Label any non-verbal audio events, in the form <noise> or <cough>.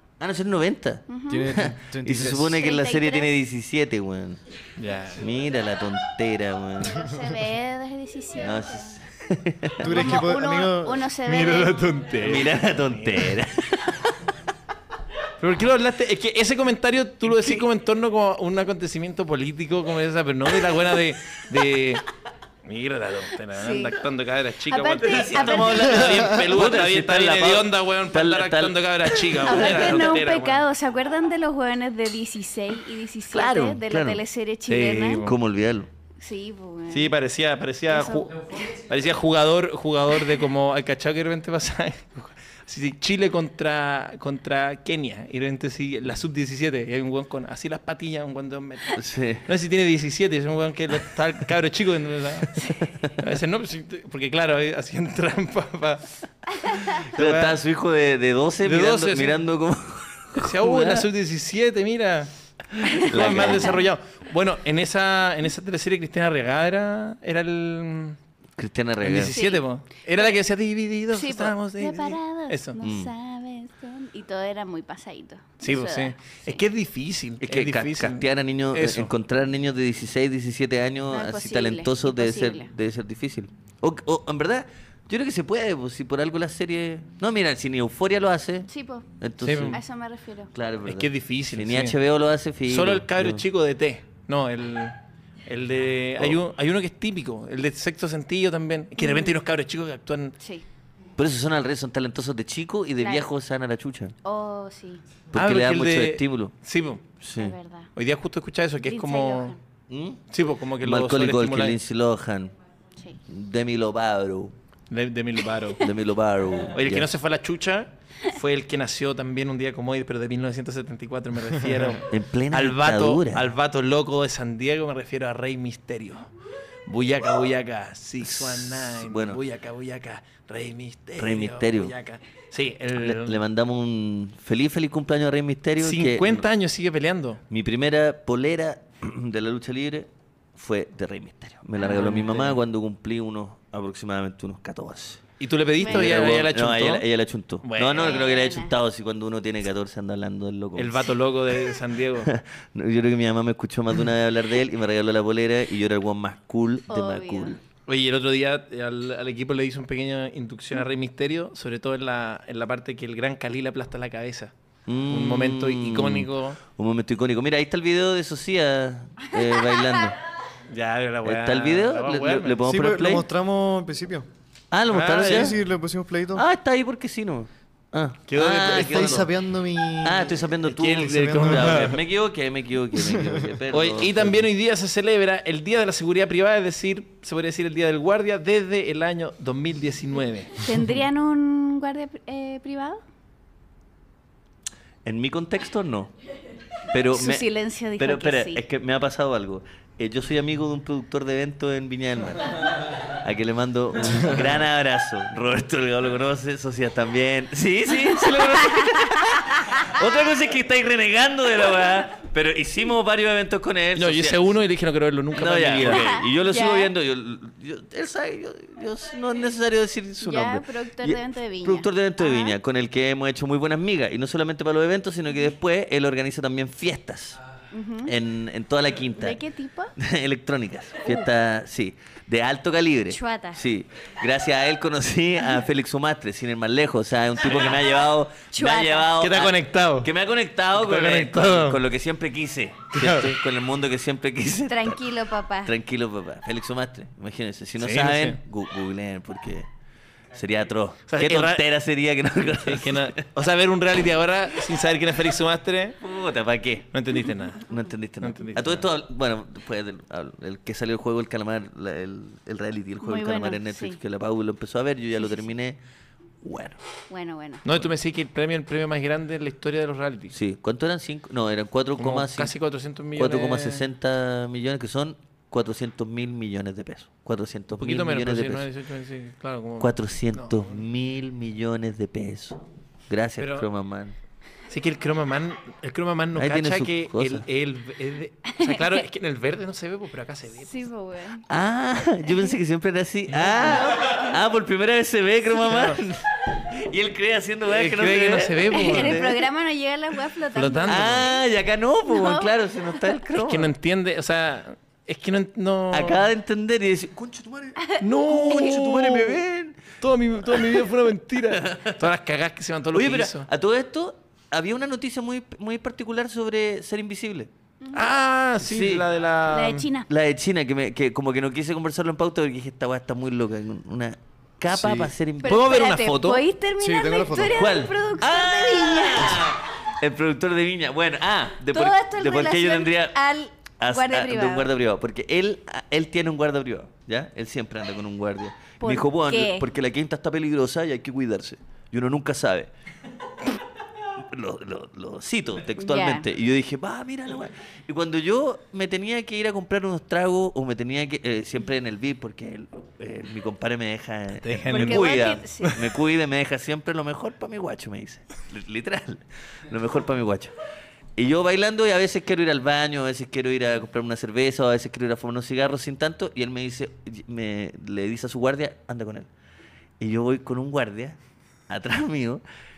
Ah, no, es el 90. <laughs> Tiene Y 33. se supone que en la serie 33. tiene 17, weón. Ya. Mira la tontera, weón. Se ve desde 17. No, sí, ¿Tú crees que Como po- uno, amigo? uno se ve. Mira la de- sí. tontera. Mira la tontera. ¿Pero por qué lo hablaste? Es que ese comentario tú lo decís como en torno como a un acontecimiento político, como esa, pero no de la buena de. de... Mira la tontera, Sí. anda actuando cabra chica, Aparte- weón. aparte- Estamos hablando de bien peluda, Puta, está si bien, está está en bien la pau- hedionda, weón, está para en la- andar está en- actuando cabra chica, weón. Mira la Aparte no es un tontera, weón. pecado, ¿se acuerdan de los jóvenes de 16 y 17 Claro, de la claro. teleserie chilena? ¿Cómo olvidarlo? Sí, pues, bueno. Sí, parecía, parecía, Eso. ju- parecía jugador, jugador de como al cachao que de repente pasa. <laughs> Sí, sí, Chile contra, contra Kenia. Y de repente sí, la sub-17. Y hay un weón con así las patillas, un weón de dos metros. Sí. No sé si tiene 17, es un weón que lo- está el cabro chico. entonces, ah, A veces no, sí, porque claro, eh, hacían <laughs> trampa. pa- Pero estaba su hijo de, de 12 De mirando, 12, sí. mirando como. Decía, "Uh, la sub-17, mira. La Más mal cagada. desarrollado. Bueno, en esa, en esa teleserie Cristina Regada era, era el... <laughs> Cristiana El Regal. 17, po. Era la que decía divididos, Sí, estábamos pues, divididos". separados, Eso. no Mm. sabes dónde- Y todo era muy pasadito. Sí, Eso pues sí. era. Es que es difícil. Es que ca- difícil. castear a niños, eh, Eso. encontrar niños de 16, 17 años No, así imposible, talentosos debe ser, imposible. debe ser difícil. O, o, en verdad, yo creo que se puede, pues, si por algo la serie. No, mira, si ni Euforia lo hace, Sí, pues, entonces. Sí, a eso me refiero. Claro, es Es verdad. que es difícil, Si ni sí. HBO lo hace, filo, Solo el cabro yo- chico de T. No, el, el de. Oh. Hay, un- hay uno que es típico, el de sexto sentido también. Que de repente hay unos cabros chicos que actúan. Sí. Por eso son al revés, son talentosos de chico y de Claro. viejo se van a la chucha. Oh, sí, Porque Ah, le dan el mucho de- estímulo. Sí, po. Sí. es verdad. Hoy día justo escuché eso, que es Lindsay como. Lohan, ¿Mm? Sí, po, como que lo Macaulay Culkin, sobreestimuláis. Lindsay Lohan, Sí. Demi Lovato. De, de Mil Varo. Demi Lovato. Oye, el ya. que no se fue a la chucha fue el que nació también un día como hoy, pero de 1974 me refiero. <laughs> En plena al vato, dictadura. al vato loco de San Diego me refiero a Rey Misterio. Buyaca, buyaca, sí, Juan Nine. Bueno. Buyaca, buyaca, Rey Misterio. Rey Misterio. buyaca. Sí, Le, el le mandamos un feliz, feliz cumpleaños a Rey Misterio. que 50 años sigue peleando. Mi primera polera <clears throat> de la lucha libre fue de Rey Misterio. Me la Ah, regaló mi mamá cuando cumplí unos aproximadamente unos 14. ¿Y tú le pediste o Me ella, Pero, ella la no, chuntó? ella, ella la chuntó. Bueno. No, no, creo que la haya Buena. chuntado. Si cuando uno tiene 14 anda hablando del loco. El vato loco de San Diego. <laughs> No, Yo creo que mi mamá me escuchó más de una vez hablar de él y me regaló la polera y yo era el one más cool de más Obvio. cool. Oye, y el otro día eh, al, al equipo le hizo una pequeña inducción a Rey Misterio, sobre todo en la, en la parte que el gran Khalil aplasta la cabeza. Un Mm. momento icónico. Un momento icónico. Mira, ahí está el video de Socia eh, bailando. Ya, pero la weá- ¿Está el video? la weá, Le- weá, le- me- le puedo- ¿Vamos Sí, por el pues, lo play? mostramos al principio. Ah, ¿lo Ah, mostraron ya. ya? Sí, sí, le pusimos playito. Ah, está ahí porque sí, ¿no? Ah, Quedó de- ah, está quedó. ahí Estáis sapeando mi. Ah, estoy sabiendo tú. que el- Ya, el- como- ok, <laughs> me equivoqué, me equivoqué, me equivoqué. perdón, Hoy- y también hoy día se celebra el Día de la Seguridad Privada, es decir, se podría decir el Día del Guardia desde el año 2019. ¿Tendrían un guardia eh, privado? perdón. En mi contexto, no. Pero Su silencio dijo pero, que espera, sí. es que me ha pasado algo. Eh, yo soy amigo de un productor de eventos en Viña del Mar. A que le mando <laughs> un gran abrazo. Roberto Delgado lo conoce, Socias también. Sí, sí, sí lo <laughs> conoce. Otra cosa es que estáis renegando de la weá. Pero hicimos varios eventos con él. No, yo Socias. hice uno y le dije no quiero verlo nunca No, más en ya, mi vida. ok. Y yo lo <laughs> Ya. sigo viendo. Yo, yo- él sabe, yo- yo- no es necesario decir su Ya, nombre. productor Y- de evento de Viña. Productor de evento de Ajá. Viña, con el que hemos hecho muy buenas migas. Y no solamente para los eventos, sino que después él organiza también fiestas en, en toda la quinta. ¿De qué tipo? <laughs> Electrónicas. Fiestas, sí. De alto calibre. Chuata. Sí. Gracias a él conocí <laughs> a Félix Sumastre, sin ir más lejos. O sea, es un tipo que me ha llevado. Me Chuata. ha llevado Que te ha a- conectado. Que me ha conectado, Que te ha con, el- conectado. con- con lo que siempre quise. Claro. ¿cierto? Con el mundo que siempre quise. Tranquilo, papá. Tranquilo, papá. Félix Omastre, imagínense. Si no Sí, no saben, sé. gu- googleen, porque. Sería atroz. O sea, Qué es ra- tontera sería que no Es que no- o sea, ver un reality ahora sin saber quién es Félix Sumastre, Puta, ¿para qué? no entendiste nada. No entendiste No nada. entendiste a todo esto, habl- bueno, después del hablo- el que salió el juego El Calamar, la- el, el reality, el juego Muy El Calamar bueno, en Netflix, sí. que la Pau lo empezó a ver, yo ya lo terminé. Bueno, Bueno, bueno. No, y tú me decís que el premio es el premio más grande en la historia de los realities. sí. ¿Cuánto eran? Cinco, no, eran 4,5. casi 400 millones. 4,60 millones, que son 400 mil millones de pesos. 400 mil Un poquito menos, millones pero de sí, pesos. 9, 18, 26, claro, como... 400 mil millones de pesos. Gracias, Pero- Chroma <laughs> Man. Sí que el Chroma Man, el Chroma Man no Ahí tiene cacha sus que el, cosas. el- es de- o sea, claro, es que en el verde no se ve, pues, pero acá se ve. Sí, pues, weón. Ah, yo pensé que siempre era así. Ah, ah por primera vez se ve, Chroma Man. <laughs> Y él cree haciendo weas Él que no, cree se que ve. no <laughs> se ve, pues, En el ¿eh? programa no llega la weá flotando. Flotando. Ah, y acá no, pues, No. claro, si no está el Es Chroma. que no entiende, o sea, es que no... en- no... Acaba de entender y dice, concha tu <laughs> madre, ¡No! ¡Oh, concha tu madre, me ven. Toda mi, toda mi vida fue una mentira. Todas las cagadas que se van todos los Oye, que pero hizo. a todo esto había una noticia muy, muy particular sobre ser invisible. Ah, sí, Sí. la de la... Ah. La de China. La de China, que, me- que como que no quise conversarlo en pauta porque dije, esta weá está muy loca. Una capa Sí. para ser invisible. Pero ¿Puedo ver una espérate, foto? ¿Podéis terminar Sí, tengo la la foto. historia ¿Cuál? del productor ¡Ah! de Viña? El productor de Viña. Bueno, ah, de por, Todo esto en de por qué yo relación tendría. al as- guardia a- de privado. un guardia privado. Porque él, a- él tiene un guarda privado, ¿ya? Él siempre anda con un guardia. Y ¿Por Me dijo, bueno, qué? porque la quinta está peligrosa y hay que cuidarse. Y uno nunca sabe. Lo, lo- lo cito textualmente. Y yo dije, va, mira la weá". Y cuando yo me tenía que ir a comprar unos tragos o me tenía que. eh, siempre en el VIP, porque el- eh, mi compadre me deja. Te deja en me el- cuida. Porque vos que- sí. Me cuida y me deja siempre lo mejor para mi guacho, me dice. Li- Literal. Lo mejor para mi guacho. Y yo bailando y a veces quiero ir al baño, a veces quiero ir a comprar una cerveza, o a veces quiero ir a fumar unos cigarros sin tanto. Y él me dice, me, le dice a su guardia, anda con él. Y yo voy con un guardia atrás mío.